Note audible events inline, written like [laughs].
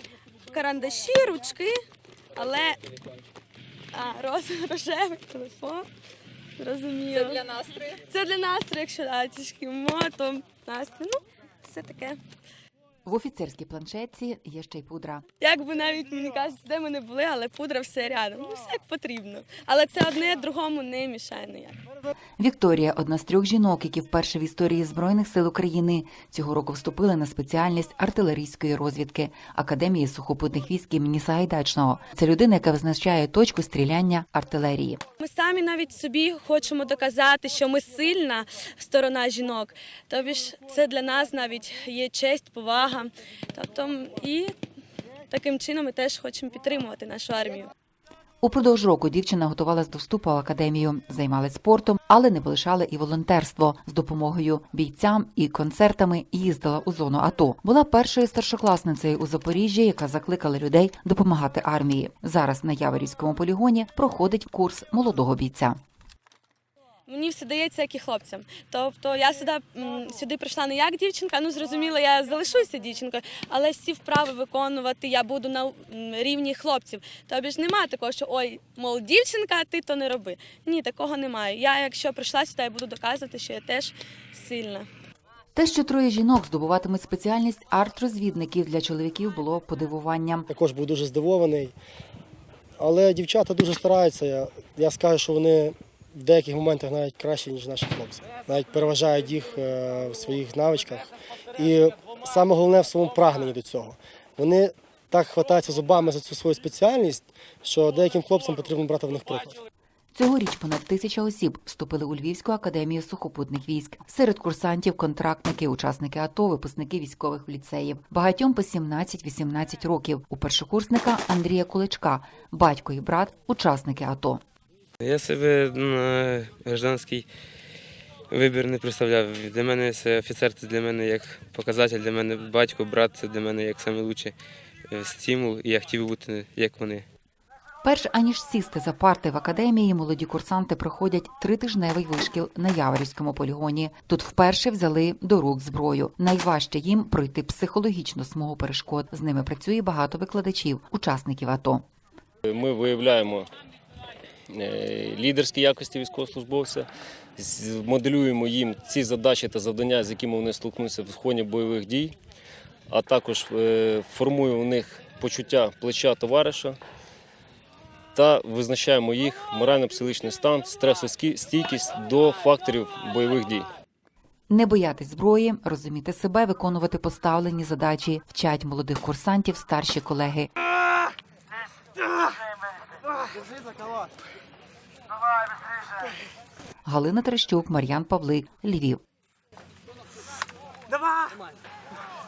карандаші, ручки, але а, роз, [laughs] рожевий телефон. Розумію. Це для настрою. Це для настрою, якщо да, трішки мото, настрій. Ну, все таке. В офіцерській планшетці є ще й пудра. Як би навіть мені кажуть, де ми не були, але пудра все рядом. Ну, все як потрібно. Але це одне другому не мішає ніяк. Вікторія одна з трьох жінок, які вперше в історії збройних сил України цього року вступили на спеціальність артилерійської розвідки Академії сухопутних військ імені Сагайдачного. Це людина, яка визначає точку стріляння артилерії. Ми самі навіть собі хочемо доказати, що ми сильна сторона жінок. Тобі ж це для нас навіть є честь, повага. Тобто і таким чином ми теж хочемо підтримувати нашу армію. Упродовж року дівчина готувалась до вступу в академію, займалась спортом, але не полишала і волонтерство з допомогою бійцям і концертами їздила у зону АТО. Була першою старшокласницею у Запоріжжі, яка закликала людей допомагати армії. Зараз на Яворівському полігоні проходить курс молодого бійця. Мені все дається, як і хлопцям. Тобто я сюди, сюди прийшла не як дівчинка, ну зрозуміло, я залишуся дівчинкою, але всі вправи виконувати я буду на рівні хлопців. Тобі ж немає такого, що ой, мол, дівчинка, ти то не роби. Ні, такого немає. Я, якщо прийшла сюди, я буду доказувати, що я теж сильна. Те, що троє жінок здобуватимуть спеціальність арт-розвідників для чоловіків, було подивуванням. Також був дуже здивований. Але дівчата дуже стараються. Я, я скажу, що вони в деяких моментах навіть краще, ніж наші хлопці. Навіть переважають їх е, в своїх навичках. І саме головне в своєму прагненні до цього. Вони так хватаються зубами за цю свою спеціальність, що деяким хлопцям потрібно брати в них приклад. Цьогоріч понад тисяча осіб вступили у Львівську академію сухопутних військ. Серед курсантів контрактники, учасники АТО, випускники військових ліцеїв. Багатьом по 17-18 років. У першокурсника Андрія Куличка, батько і брат, учасники АТО. Я себе на гражданський вибір не представляв. Для мене це офіцер це для мене як показатель, для мене батько, брат це для мене як найкращий стимул, і я хотів бути як вони. Перш аніж сісти за парти в академії, молоді курсанти проходять тритижневий вишкіл на Яворівському полігоні. Тут вперше взяли до рук зброю. Найважче їм пройти психологічну смугу перешкод. З ними працює багато викладачів, учасників АТО. Ми виявляємо лідерські якості військовослужбовця, моделюємо їм ці задачі та завдання, з якими вони столкнуться в ході бойових дій, а також е, формуємо у них почуття плеча товариша та визначаємо їх морально-психологічний стан, стресостійкість до факторів бойових дій. Не боятись зброї, розуміти себе, виконувати поставлені задачі, вчать молодих курсантів старші колеги. Галина Терещук, Мар'ян Павлик, Львів. Давай